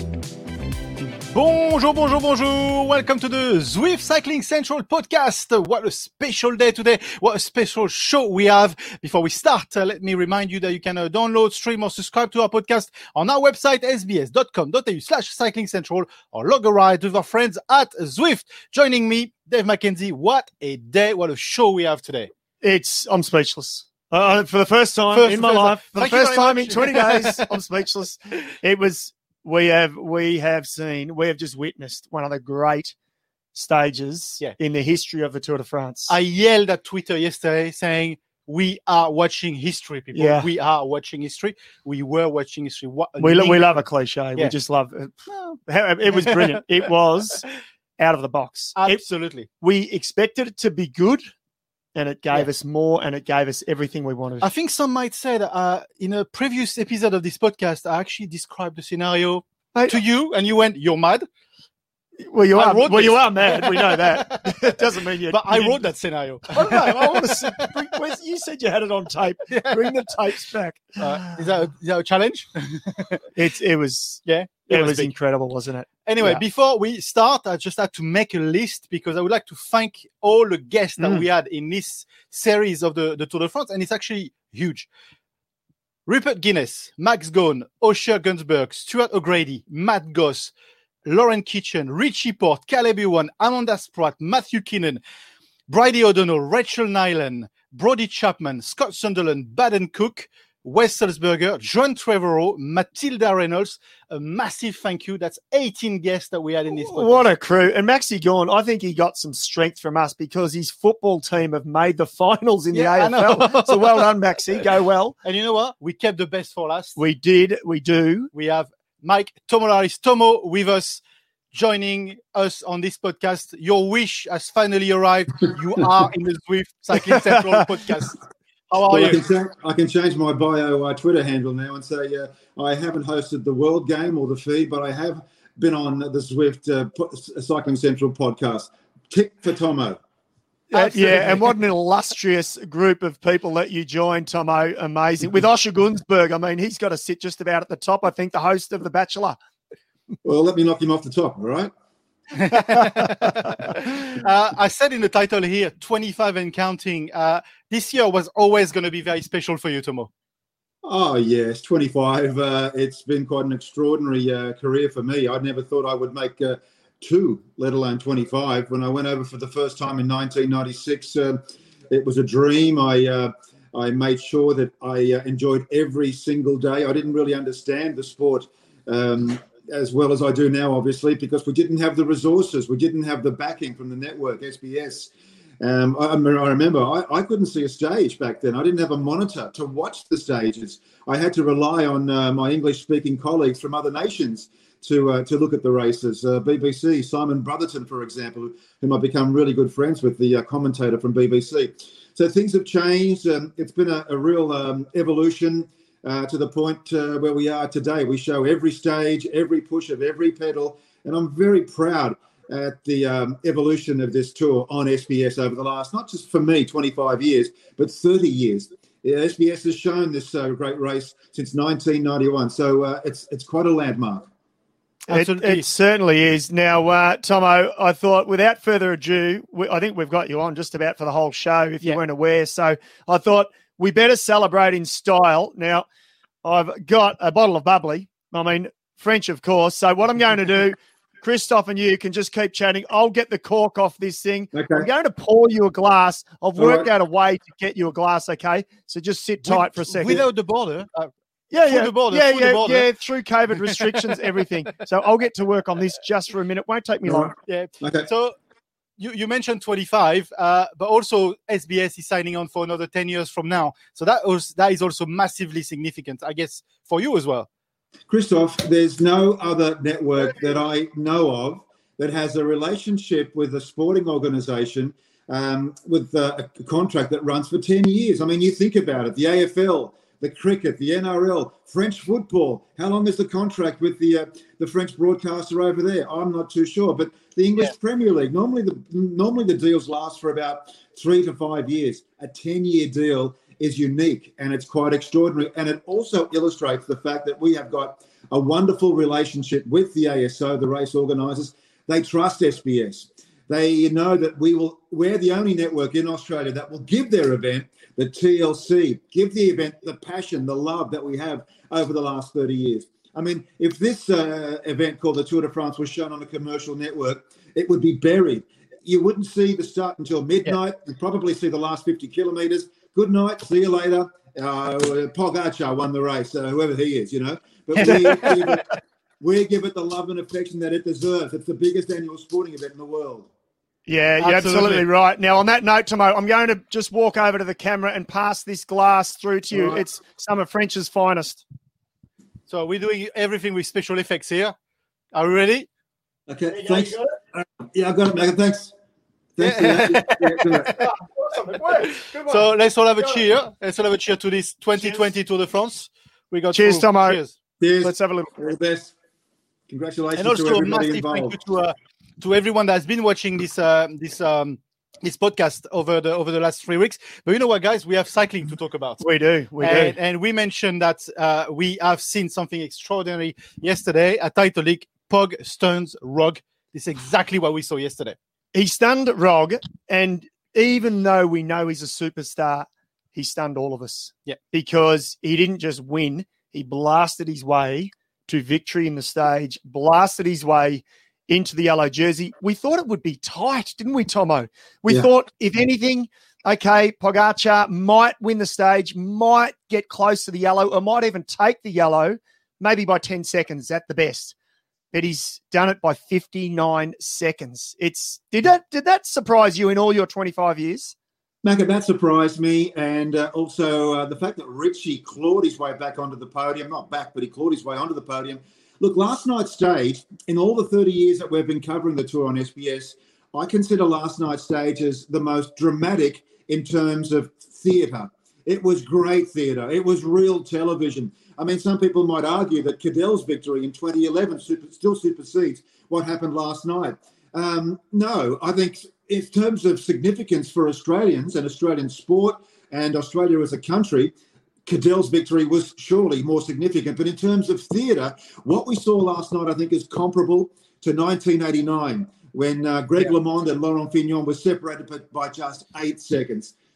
Bonjour, bonjour, bonjour. Welcome to the Zwift Cycling Central podcast. What a special day today. What a special show we have. Before we start, uh, let me remind you that you can uh, download, stream or subscribe to our podcast on our website, sbs.com.au slash cycling central or log a ride with our friends at Zwift. Joining me, Dave McKenzie. What a day. What a show we have today. It's, I'm speechless. Uh, for the first time First- in my life, for the first time much. in 20 days, I'm speechless. It was, we have, we have seen, we have just witnessed one of the great stages Yeah. in the history of the Tour de France. I yelled at Twitter yesterday saying, we are watching history, people. Yeah. We are watching history. We were watching history. What we, lo- we love a cliche. Yeah. We just love uh, it. It was brilliant. It was out of the box. It, Absolutely. we expected it to be good and it gave Yeah. us more and it gave us everything we wanted. I think some might say that uh, in a previous episode of this podcast, I actually described the scenario I- to you, and you went, "You're mad." Well, you are, well, you are mad. We know that. it doesn't mean you. But I wrote that scenario. I don't know. I want to see. Bring, you said you had it on tape. Bring the tapes back. Uh, is that a, is that a challenge? It's it was Yeah, it, it was was, incredible, wasn't it? Anyway, Yeah. before we start, I just had to make a list because I would like to thank all the guests that Mm. we had in this series of the, the Tour de France, and it's actually huge. Rupert Guinness, Max Gone, Osher Gunsberg, Stuart O'Grady, Matt Goss, Lauren Kitchen, Richie Porte, Caleb Ewan, Amanda Spratt, Matthew Keenan, Bridie O'Donnell, Rachel Neylan, Brodie Chapman, Scott Sunderland, Baden Cook, Wes Sulzberger, John Trevorrow, Matilda Raynolds. A massive thank you. That's 18 guests that we had in this podcast. What a crew! And Maxi Gorn, I think he got some strength from us because his football team have made the finals in Yeah, the. AFL. so well done, Maxi. Go well. and you know what? We kept the best for last. We did. We do. we have Mike Tomalaris Tomo with us, joining us on this podcast. Your wish has finally arrived. You are in the Zwift Cycling Central podcast. How are Well, I you? can, cha- I can change my bio uh, Twitter handle now and say uh, I haven't hosted the World Game or the feed, but I have been on the Zwift uh, Cycling Central podcast. Tick for Tomo. Uh, Absolutely. yeah, and what an illustrious group of people that you joined, Tomo. Amazing. With Osher Gunsberg, I mean, he's got to sit just about at the top. I think the host of The Bachelor. Well, let me knock him off the top, all right? uh, I said in the title here, 25 and counting. Uh, this year was always going to be very special for you, Tomo. Oh, yes, 25. Uh, it's been quite an extraordinary uh, career for me. I never thought I would make uh, two, let alone 25. When I went over for the first time in 1996, uh, it was a dream. I uh, I made sure that I uh, enjoyed every single day. I didn't really understand the sport um, as well as I do now, obviously, because we didn't have the resources. We didn't have the backing from the network, SBS. Um, I, I remember I, I couldn't see a stage back then. I didn't have a monitor to watch the stages. I had to rely on uh, my English-speaking colleagues from other nations to uh, to look at the races. Uh, BBC, Simon Brotherton, for example, whom I've become really good friends with, the uh, commentator from BBC. So things have changed. Um, it's been a, a real um, evolution uh, to the point uh, where we are today. We show every stage, every push of every pedal, and I'm very proud at the um, evolution of this tour on SBS over the last, not just for me, 25 years, but 30 years. Yeah, SBS has shown this uh, great race since 1991, so uh, it's it's quite a landmark. It, it certainly is. Now, uh, Tomo, I thought without further ado, we, I think we've got you on just about for the whole show if Yeah. you weren't aware. So I thought we better celebrate in style. Now, I've got a bottle of bubbly. I mean, French, of course. So what I'm going to do, Christoph and you can just keep chatting. I'll get the cork off this thing. I'm going to pour you a glass. I've worked right. out a way to get you a glass, okay? So just sit tight for a second. Without the border. Uh, Yeah, yeah, the border, yeah, yeah, border. yeah. Through COVID restrictions, everything. So I'll get to work on this just for a minute. Won't take me long. yeah. Okay. So you, you mentioned 25, uh, but also SBS is signing on for another 10 years from now. So that was that is also massively significant, I guess, for you as well. Christoph, there's no other network that I know of that has a relationship with a sporting organisation um, with uh, a contract that runs for 10 years. I mean, you think about it the AFL, the cricket, the NRL, French football. How long is the contract with the uh, the French broadcaster over there? I'm not too sure. But the English yeah. Premier League normally the normally the deals last for about three to five years. A 10 year deal is unique and it's quite extraordinary. And it also illustrates the fact that we have got a wonderful relationship with the ASO, the race organisers. They trust SBS. They know that we will. We're the only network in Australia that will give their event the TLC, give the event the passion, the love that we have over the last 30 years. I mean, if this uh, event called the Tour de France was shown on a commercial network, it would be buried. You wouldn't see the start until midnight. Yeah. You'd probably see the last 50 kilometres. Good night. See you later. Uh, Pogacar won the race, uh, whoever he is, you know. But we, give it, we give it the love and affection that it deserves. It's the biggest annual sporting event in the world. Yeah, you're absolutely. absolutely right. Now, on that note, Tomo, I'm going to just walk over to the camera and pass this glass through to you. Right. It's some of French's finest. So we're doing everything with special effects here. Are we ready? Okay, thanks. Uh, yeah, I've got it, Megan. Thanks. Thanks yeah, so let's all have a cheer. Let's all have a cheer to this 2020 cheers. Tour de France. We got cheers, Tomo. Cheers. cheers. Let's have a little. All the best. Congratulations and also to everybody a massive involved. Thank you to, uh, to everyone that has been watching this uh, this um, this podcast over the over the last three weeks. But you know what, guys, we have cycling to talk about. We do, we and, do, and we mentioned that uh, we have seen something extraordinary yesterday at Title League. Pog stuns Rog. This is exactly what we saw yesterday. He stunned Rog, and even though we know he's a superstar, he stunned all of us. Yeah, because he didn't just win; he blasted his way to victory in the stage, blasted his way into the yellow jersey. We thought it would be tight, didn't we, Tomo? We yeah. thought, if anything, okay, Pogacar might win the stage, might get close to the yellow, or might even take the yellow, maybe by 10 seconds at the best. But he's done it by 59 seconds. It's did that did that surprise you in all your 25 years? Macca, that surprised me, and uh, also uh, the fact that Richie clawed his way back onto the podium—not back, but he clawed his way onto the podium Look, last night's stage, in all the 30 years that we've been covering the tour on SBS, I consider last night's stage as the most dramatic in terms of theatre. It was great theatre. It was real television. I mean, some people might argue that Cadel's victory in 2011 super, still supersedes what happened last night. Um, no, I think in terms of significance for Australians and Australian sport and Australia as a country, Cadel's victory was surely more significant. But in terms of theatre, what we saw last night, I think, is comparable to 1989 when uh, Greg yeah. LeMond and Laurent Fignon were separated by just eight seconds.